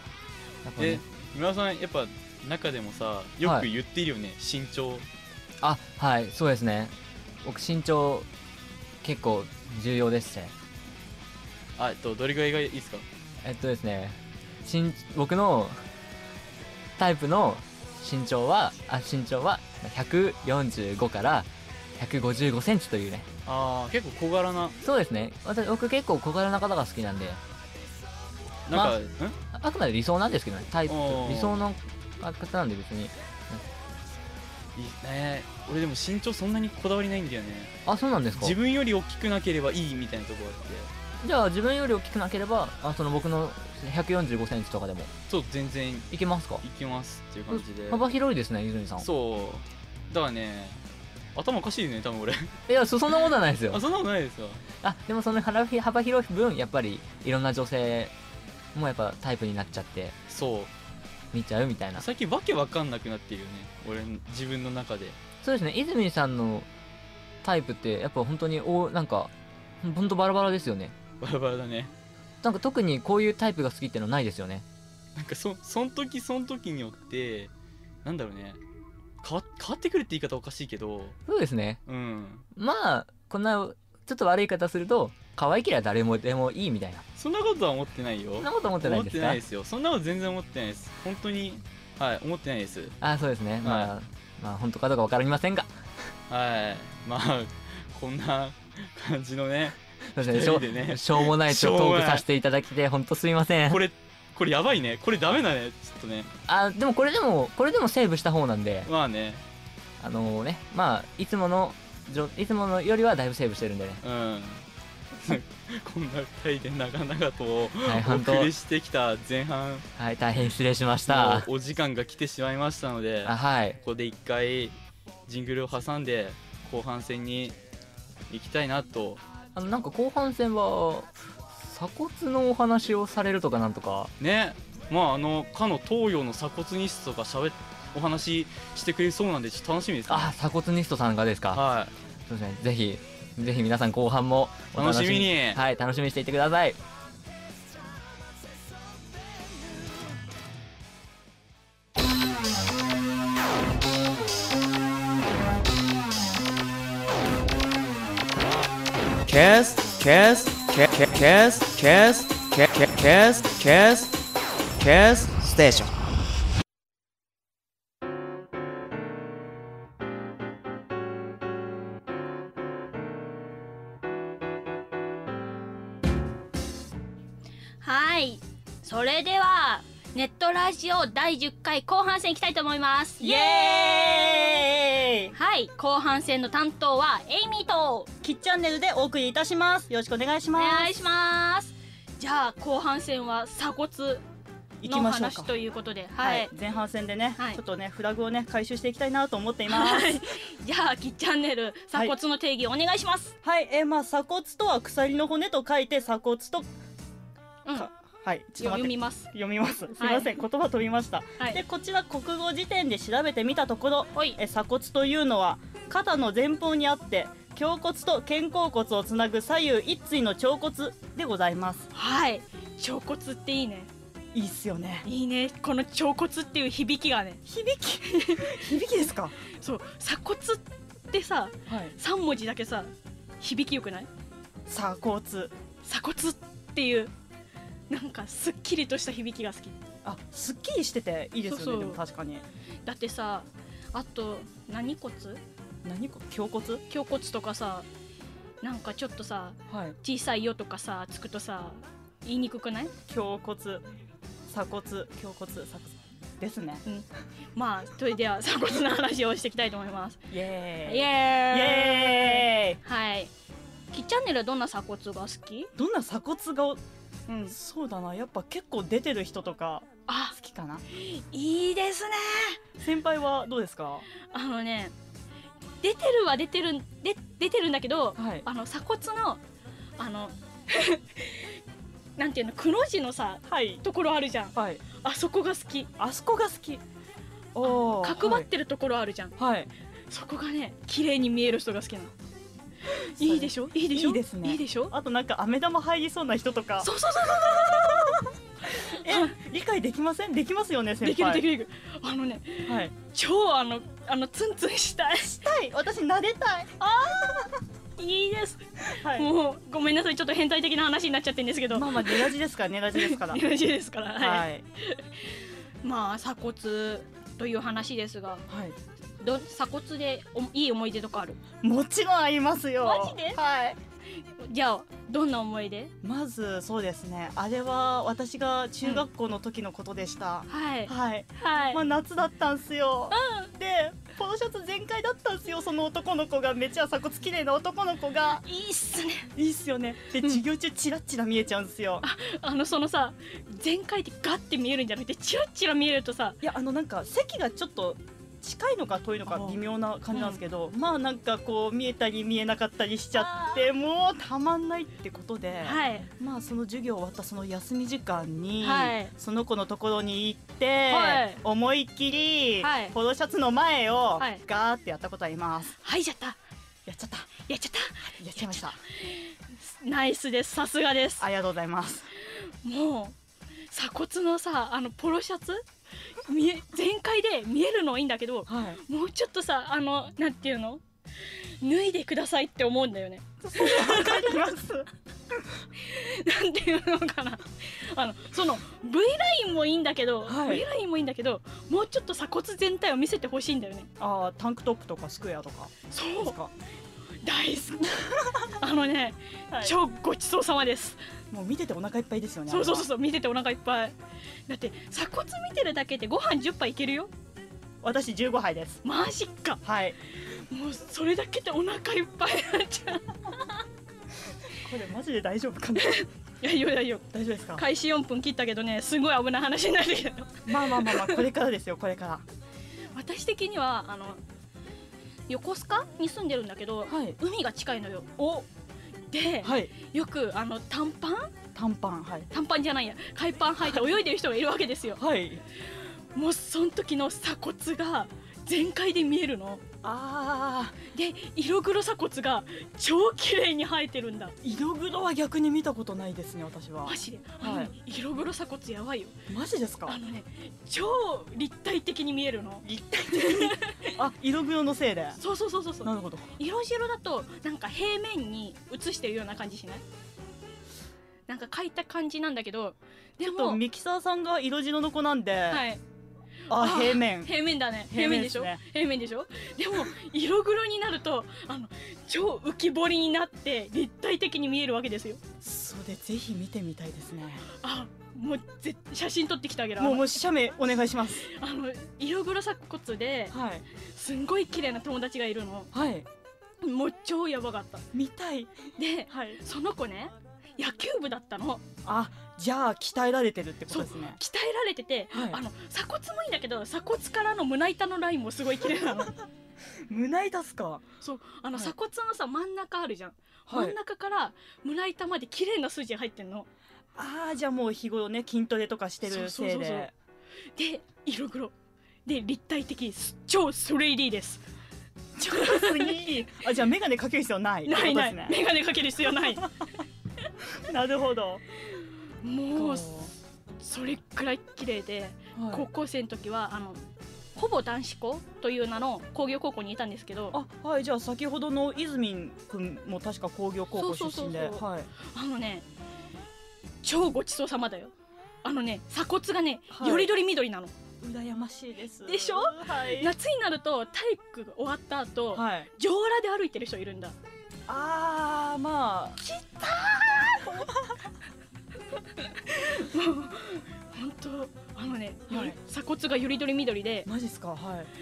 っぱでね今田さんやっぱ中でもさよく言っているよね、身長あはいそうですね僕身長結構重要でしてあえっとどれぐらいがいいですかえっとですね身僕のタイプの身長はあ身長は145から155センチというねあー結構小柄なそうですね私僕結構小柄な方が好きなんでなんか、まあんああくまで理想なんですけどねタイプおー理想の方なんで別にいいね俺でも身長そんなにこだわりないんだよねあそうなんですか自分より大きくなければいいみたいなところあってじゃあ自分より大きくなければあその僕の145センチとかでもそう全然いいけますかけますっていう感じで幅広いですね泉さんそうだからね頭おかしいね多分俺いやそそん なことはないですよあそんなことないですよあでもその幅広幅広い分やっぱりいろんな女性もやっぱタイプになっちゃってそう見ちゃうみたいな最近わけわかんなくなっているよね俺自分の中でそうですね泉さんのタイプってやっぱ本当におなんかほんとバラバラですよねバラバラだねなんか特にこういうタイプが好きってのはないですよねなんかそその時その時によってなんだろうね変わ変わってくるって言い方おかしいけどそうですねうんまあこんなちょっと悪い言い方すると可愛いけりゃ誰もでもいいみたいなそんなことは思ってないよそんなこと思ってない思っんですてかないですよそんなこと全然思ってないです本当にはい思ってないですあそうですね、まあまあ本当かどうか分かりませんがはいまあこんな感じのねそうですねし一 ょ人でねしょうもないしトょうもないークさせていただきて本当すみませんこれこれやばいねこれダメだねちょっとねあでもこれでもこれでもセーブした方なんでまあねあのねまあいつものじょいつものよりはだいぶセーブしてるんでねうん こんな二人で長々とおはい本当送りしてきた前半はい大変失礼しましたのお時間が来てしまいましたのであはいここで一回ジングルを挟んで後半戦に行きたいなとあのなんか後半戦は鎖骨のお話をされるとかなんとかねまああのかの東洋の鎖骨ニストがしゃべお話ししてくれそうなんでちょっと楽しみですねあ鎖骨ニストさんがですかはそうですねぜひぜひ皆さん後半もい楽しみにはい楽しみにしていてくださいキスキスキキキスキスキキキスキスキスステーションはい。それでは、ネットラジオ第10回後半戦いきたいと思います。イエーイはい。後半戦の担当は、エイミーと、キッチャンネルでお送りいたします。よろしくお願いしおます。願いします。じゃあ、後半戦は鎖骨行きのましょう話か。ということで、は。はいい、前半戦でね、はいちょっとねフラグをね回収していきたいなと思っています。はい、じゃあ、キッチャンネル、鎖骨の定義お願いします。えーまあ鎖骨とは鎖の骨と書いて鎖骨とうん。かはいちょっと待読っみてます。読みます。すみません、言葉飛びました。はでい。こちら国語辞典で調べてみたところ、おいえ。ー鎖骨というのは肩の前方にあって胸骨と肩甲骨をつなぐ左右一対の腸骨でございます。はい。腸骨っていいね。いいっすよね。いいね。この腸骨っていう響きがね。響き響きですか。そう。鎖骨ってさ、はい。 3文字だけさ、響きよくない鎖骨鎖骨っていうなんかすっきりとした響きが好きあすっきりしてていいですよねそうそうでも確かにだってさあと何骨何こ胸骨胸骨とかさなんかちょっとさはい小さいよとかさつくとさ言いにくくない胸骨鎖骨胸骨鎖骨ですねまあそれでは 鎖骨の話をしていきたいと思いますイエーイイイエーイエーはいキッチャンネルはどんな鎖骨が好きイどんな鎖骨がおうんそうだなやっぱ結構出てる人とかあ好きかないいですね先輩はどうですかあのね出てるは出てるんで出てるんだけどはいあの鎖骨のあの なんていうのくの字のさはいところあるじゃんはいあそこが好きあそこが好きおー角張ってるところあるじゃん、はい、はい、そこがね綺麗に見える人が好きなのいいでしょいいでしょいいですねいいでしょあとなんか飴玉入りそうな人とかそうそうそうえ理解できませんできますよねで先きる輩できるできるあのねきるはい超あのあのツンツンしたい したい私撫でたいいいです、はいもうごめんなさいちょっと変態的な話になっちゃってるんですけどまあまあ出がちですからね出がち ですからよろしいですからはい、はいまあ鎖骨という話ですがはいど鎖骨でおいい思い出とかあるもちろんありますよマジではいじゃあどんな思い出まずそうですねあれは私が中学校の時のことでした、はいはい、はい、まあ夏だったんすよ、でポロシャツ全開だったんすよその男の子がめちゃ鎖骨綺麗な男の子がいいっすねいいっすよねでうん授業中チラッチラ見えちゃうんすよ あのそのさ全開ってガッて見えるんじゃなくてチラッチラ見えるとさいやあのなんか席がちょっと近いのか遠いのかあー微妙な感じなんですけど、まあなんかこう見えたり見えなかったりしちゃってもうたまんないってことで、はいまあその授業終わったその休み時間に、はいその子のところに行って、はい思いっきり、はいポロシャツの前をはいガーってやったことあります、はいじゃったやっちゃったやっちゃっやっちゃいましたたナイスですさすがですありがとうございますもう鎖骨のさあのポロシャツ見え全開で見えるのはいいんだけどはいもうちょっとさあのなんていうの脱いでくださいって思うんだよねわかり ますなんていうのかなあのその V ラインもいいんだけど、はい V ラインもいいんだけどもうちょっと鎖骨全体を見せてほしいんだよねあータンクトップとかスクエアとかそうですか、大 好きあのね、はい超ごちそうさまですもう見ててお腹いっぱいですよねそうそうそううそう見ててお腹いっぱいだって鎖骨見てるだけでご飯10杯いけるよ私15杯ですマジかはいもうそれだけでお腹いっぱいになっち ゃうこれマジで大丈夫 かないやいやいやいや大丈夫ですか開始4分切ったけどねすごい危ない話になってきたまあまあまあまあこれからですよこれか私的にはあの横須賀に住んでるんだけど、らはい海が近いのよおで、はいよくあの短パン短パンはい短パンじゃないや海パン履いて泳いでる人がいるわけですよはいもうその時の鎖骨が全開で見えるのあで色黒鎖骨が超綺麗に生えてるんだー色黒は逆に見たことないですね私はマジであのね、はい色黒鎖骨やばいよマジですあかのね超立体的に見えるの立体的にあ色黒のせいでなそうそうそうそうそうるほど色白だとなんか平面に映してるような感じしないなんか描いた感じなんだけどでちょっともミキサーさんが色白の子なんで、はいああ平面平面だね平平面面ででしすょね平面でしょでも色黒になるとあの超浮き彫りになって立体的に見えるわけですよそれぜひ見てみたいですねあもうぜ写真撮ってきてあげるあもうものう写メお願いしますあの色黒鎖骨ではいすんごい綺麗な友達がいるのはいもう超やばかった見たいではいその子ね野球部だったのあじゃあ鍛えられてるってことですね鍛えられてて、はいあの鎖骨もいいんだけど鎖骨からの胸板のラインもすごい綺麗 なの胸板っすかそうあのはい鎖骨のさ真ん中あるじゃん、は真いん中から胸板まで綺麗な筋が入ってんのああじゃあもう日頃ね筋トレとかしてるせいそうそうそうでで色黒で立体的す超 3D ですちょっとすぎあじゃあ眼鏡かける必要ないってこなとでいすない、ね眼鏡かける必要ない なるほどもうそれくらい綺麗で、はい高校生の時はあのほぼ男子校という名の工業高校にいたんですけどああはいじゃあ先ほどの泉くんも確か工業高校そうそ出身でうそうそうはいのね超ごちそうさまだよあのね鎖骨がね、はいよりどり緑なの羨ましいですでしょはい夏になると体育が終わった後、はい上裸で歩いてる人いるんだあーまあ本当あのね、はい鎖骨がよりどり緑でマジっすかはい